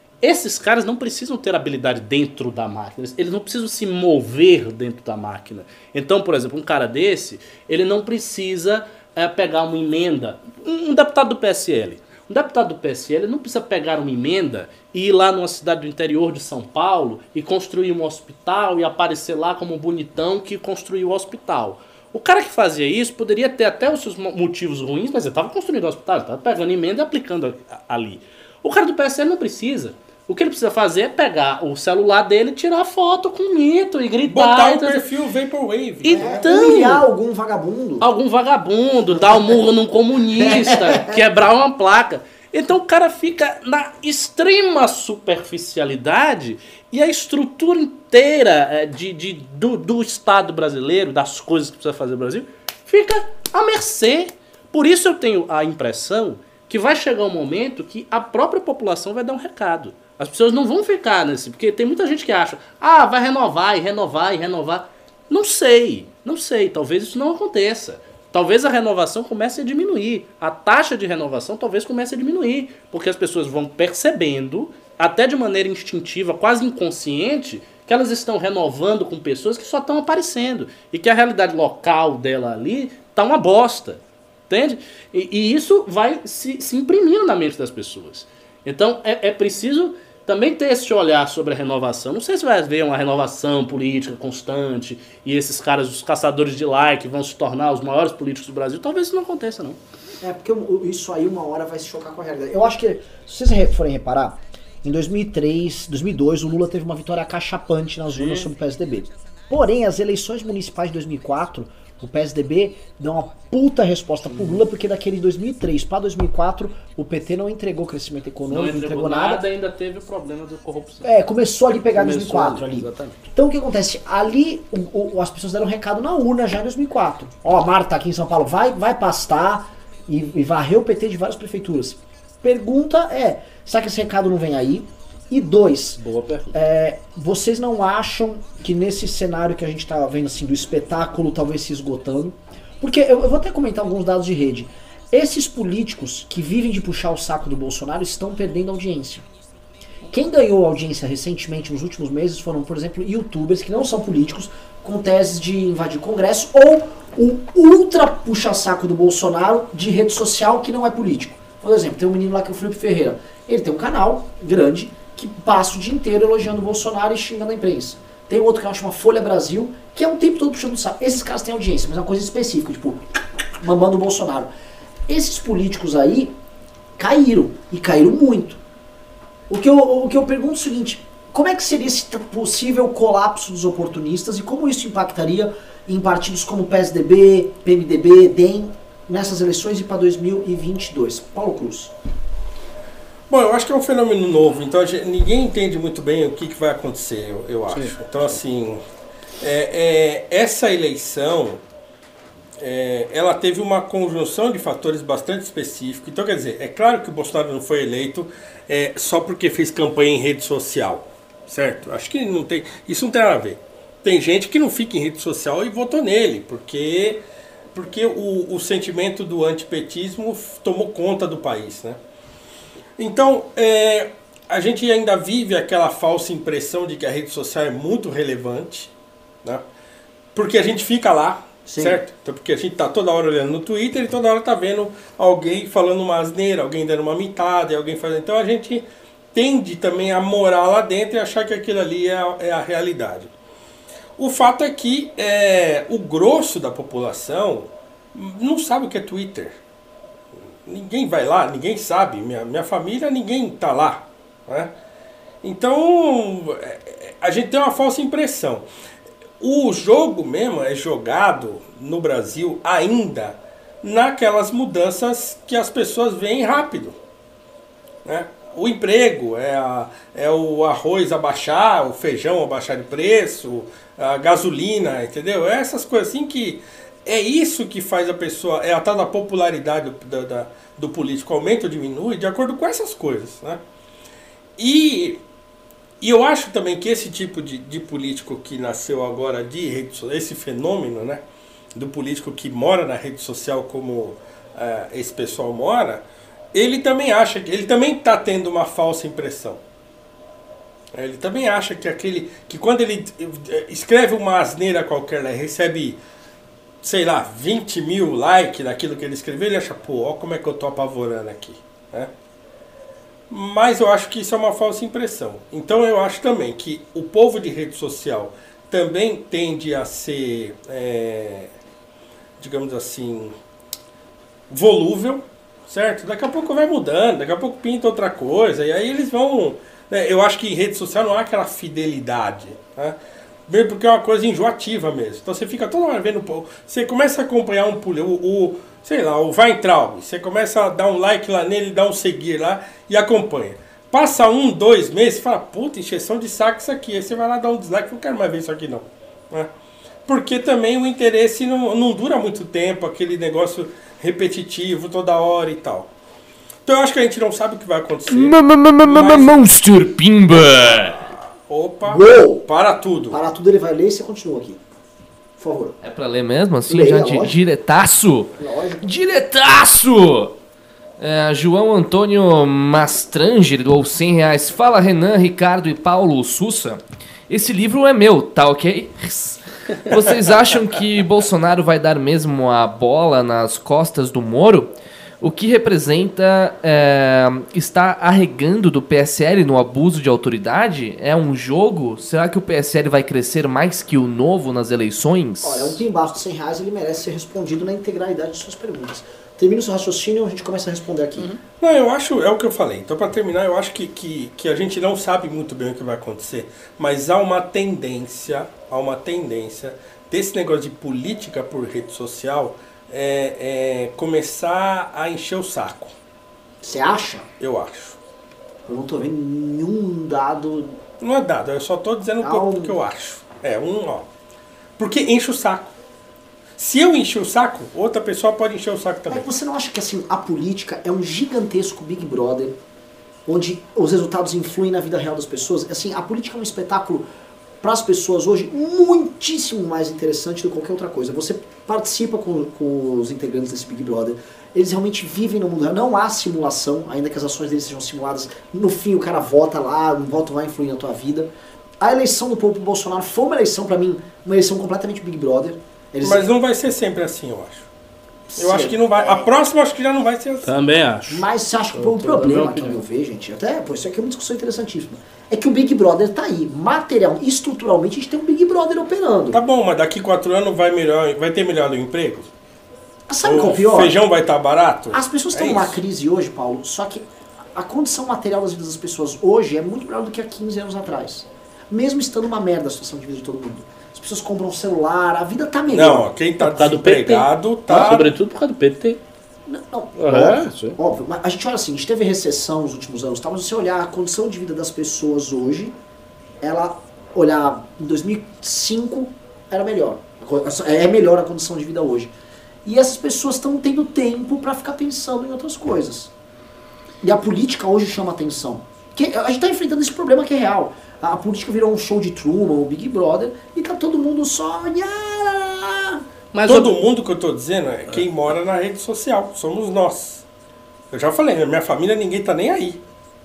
Esses caras não precisam ter habilidade dentro da máquina, eles- não precisam se mover dentro da máquina. Então, por exemplo, um cara desse, ele não precisa eh, pegar uma emenda. Um, um deputado do PSL. Um deputado do PSL não precisa pegar uma emenda e ir lá numa cidade do interior de São Paulo e construir um hospital e aparecer lá como um bonitão que construiu o hospital. O cara que fazia isso poderia ter até os seus mo- motivos ruins, mas ele estava construindo o hospital, estava pegando emenda e aplicando ali. O cara do PSL não precisa. O que ele precisa fazer é pegar o celular dele, tirar foto com o mito e gritar. Botar e o perfil Vaporwave. E- É, Então- humilhar algum vagabundo. algum vagabundo, dar um murro num comunista, quebrar uma placa. Então o cara fica na extrema superficialidade e a estrutura inteira eh, de, de- do, do Estado brasileiro, das coisas que precisa fazer o Brasil, fica à mercê. Por isso eu tenho a impressão que vai chegar um momento que a própria população vai dar um recado. As pessoas não vão ficar nesse. Porque tem muita gente que acha, ah, vai renovar e renovar e renovar. Não sei, não sei. Talvez isso não aconteça. Talvez a renovação comece a diminuir. A taxa de renovação talvez comece a diminuir. Porque as pessoas vão percebendo, até de maneira instintiva, quase inconsciente, que elas estão renovando com pessoas que só estão aparecendo. E que a realidade local dela ali tá uma bosta. Entende? E, e isso vai se, se imprimindo na mente das pessoas. Então é, é preciso também ter esse olhar sobre a renovação. Não sei se vai haver uma renovação política constante e esses caras, os caçadores de like, vão se tornar os maiores políticos do Brasil. Talvez isso não aconteça, não. É, porque isso aí uma hora vai se chocar com a realidade. Eu acho que, se vocês re- forem reparar, em 2003, 2002, o Lula teve uma vitória acachapante nas urnas sobre o PSDB. Porém, as eleições municipais de 2004, o PSDB deu uma puta resposta pro Lula, porque daquele 2003 para 2004, o PT não entregou crescimento econômico, não entregou, nada. ainda teve o problema da corrupção. É, começou ali a pegar em Começou 2004 ali, exatamente. Então o que acontece? Ali o- o- as pessoas deram um recado na urna já em 2004. Ó, a Marta aqui em São Paulo vai, vai pastar e, e varrer o PT de várias prefeituras. pergunta é: será que esse recado não vem aí? E dois, é, vocês não acham que nesse cenário que a gente tá vendo assim do espetáculo talvez se esgotando? Porque eu, eu vou até comentar alguns dados de rede. Esses políticos que vivem de puxar o saco do Bolsonaro estão perdendo audiência. Quem ganhou audiência recentemente nos últimos meses foram, por exemplo, youtubers que não são políticos, com teses de invadir Congresso, ou o ultra puxa-saco do Bolsonaro de rede social que não é político. Por exemplo, tem um menino lá que é o Felipe Ferreira. Ele tem um canal grande que passa o dia inteiro elogiando o Bolsonaro e xingando a imprensa. Tem outro canal que chama Folha Brasil, que é um tempo todo puxando o saco. Esses caras têm audiência, mas é uma coisa específica, tipo, mamando o Bolsonaro. Esses políticos aí caíram, e caíram muito. O que, eu, o que eu pergunto é o seguinte: como é que seria esse possível colapso dos oportunistas e como isso impactaria em partidos como PSDB, PMDB, DEM nessas eleições e para 2022? Paulo Cruz. Bom, eu acho que é um fenômeno novo, então gente- ninguém entende muito bem o que, que vai acontecer, eu, eu acho. Sim. Então, assim, é, é, essa eleição, é, ela teve uma conjunção de fatores bastante específicos. Então, quer dizer, é claro que o Bolsonaro não foi eleito é, só porque fez campanha em rede social, certo? Acho que não tem, isso não tem nada a ver. Tem gente que não fica em rede social e votou nele, porque, porque o, o sentimento do antipetismo tomou conta do país, né? Então, é, a gente ainda vive aquela falsa impressão de que a rede social é muito relevante, né? Porque a gente fica lá, Sim. certo? Então, porque a gente tá toda hora olhando no Twitter e toda hora tá vendo alguém falando uma asneira, alguém dando uma mitada, e alguém fazendo. Então a gente tende também a morar lá dentro e achar que aquilo ali é a, é a realidade. O fato é que é, o grosso da população não sabe o que é Twitter. Ninguém vai lá, ninguém sabe. Minha, minha família, ninguém tá lá. Né? Então, é, é, a gente tem uma falsa impressão. O jogo mesmo é jogado no Brasil ainda naquelas mudanças que as pessoas veem rápido. Né? O emprego, é, a- é o arroz abaixar, o feijão abaixar de preço, a gasolina, entendeu? É Essas coisas assim que. É isso que faz a pessoa. É a tal da popularidade do, da- da- do político aumenta ou diminui de acordo com essas coisas. Né? E e eu acho também que esse tipo de, de político que nasceu agora de rede social, esse fenômeno, né? Do político que mora na rede social como eh, esse pessoal mora, ele também acha que ele também está tendo uma falsa impressão. Eh, Ele também acha que aquele que quando ele eh, escreve uma asneira qualquer, né, recebe sei lá, 20 mil likes daquilo que ele escreveu, ele acha, pô, ó como é que eu tô apavorando aqui, né? Mas eu acho que isso é uma falsa impressão. Então eu acho também que o povo de rede social também tende a ser, é, digamos assim, volúvel, certo? Daqui a pouco vai mudando, daqui a pouco pinta outra coisa, e aí eles vão. né, Eu acho que em rede social não há aquela fidelidade, né? Mesmo porque é uma coisa enjoativa mesmo. Então você fica toda hora vendo. Você começa a acompanhar um o, o sei lá, o Weintraub. Você começa a dar um like lá nele, dar um seguir lá e acompanha. Passa um, dois meses, fala, puta, encheção de saco isso aqui. Aí você vai lá dar um dislike, não quero mais ver isso aqui não. né? Porque também o interesse não, não dura muito tempo, aquele negócio repetitivo toda hora e tal. Então eu acho que a gente não sabe o que vai acontecer. Monster Pimba! Opa, Uou! para tudo. Para tudo ele vai ler e você continua aqui. Por favor. É pra ler mesmo, assim, Leia, já de lógico. diretaço? Lógico. Diretaço! É, João Antônio Mastranger doou 100 reais. Fala Renan, Ricardo e Paulo Sussa. Esse livro é meu, tá ok? Vocês acham que Bolsonaro vai dar mesmo a bola nas costas do Moro? O que representa é, está arregando do PSL no abuso de autoridade? É um jogo? Será que o PSL vai crescer mais que o novo nas eleições? Olha, um pimbaço de 100 reais ele merece ser respondido na integralidade de suas perguntas. Termina o seu raciocínio e a gente começa a responder aqui. Não, eu acho, é o que eu falei. Então, para terminar, eu acho que, que, que a gente não sabe muito bem o que vai acontecer, mas há uma tendência, há uma tendência desse negócio de política por rede social é, é começar a encher o saco. Você acha? Eu acho. Eu não tô vendo nenhum dado. Não é dado, eu só tô dizendo o que que eu acho. É, um, ó. Porque enche o saco. Se eu encher o saco, outra pessoa pode encher o saco É, também. você não acha que assim, a política é um gigantesco Big Brother, onde os resultados influem na vida real das pessoas? Assim, a política é um espetáculo para as pessoas hoje muitíssimo mais interessante do que qualquer outra coisa. Você participa com, com os integrantes desse Big Brother, eles realmente vivem no mundo não há simulação, ainda que as ações deles sejam simuladas. No fim, o cara vota lá, o voto vai influir na tua vida. A eleição do povo Bolsonaro foi uma eleição, para mim, uma eleição completamente Big Brother. Eles, Mas não vai ser sempre assim, eu acho. Eu Sim. acho que não vai. A próxima acho que já não vai ser assim. Também acho. Mas você acha que o problema que eu vejo, gente, até, pô, isso aqui é uma discussão interessantíssima, é que o Big Brother tá aí, material, estruturalmente a gente tem um Big Brother operando. Tá bom, mas daqui quatro anos vai, melhor, vai ter melhor o emprego? Sabe qual é o o pior? feijão vai estar barato? As pessoas É estão numa isso. crise hoje, Paulo, só que a condição material das vidas das pessoas hoje é muito melhor do que há 15 anos atrás. Mesmo estando uma merda a situação de vida de todo mundo. As pessoas compram celular, a vida tá melhor. Não, quem tá do PT. desempregado Tá. Sobretudo por causa do PT. Não, não, É, óbvio, óbvio. Mas a gente olha assim, a gente teve recessão nos últimos anos, tá? mas se você olhar a condição de vida das pessoas hoje, ela olhar em 2005 era melhor. É melhor a condição de vida hoje. E essas pessoas estão tendo tempo para ficar pensando em outras coisas. E a política hoje chama atenção. Que a gente está enfrentando esse problema que é real. A, política virou um show de Truman, um Big Brother, e tá todo mundo só. Mas Todo eu- mundo que eu tô dizendo é quem mora na rede social. Somos nós. Eu já falei, na minha família ninguém tá nem aí.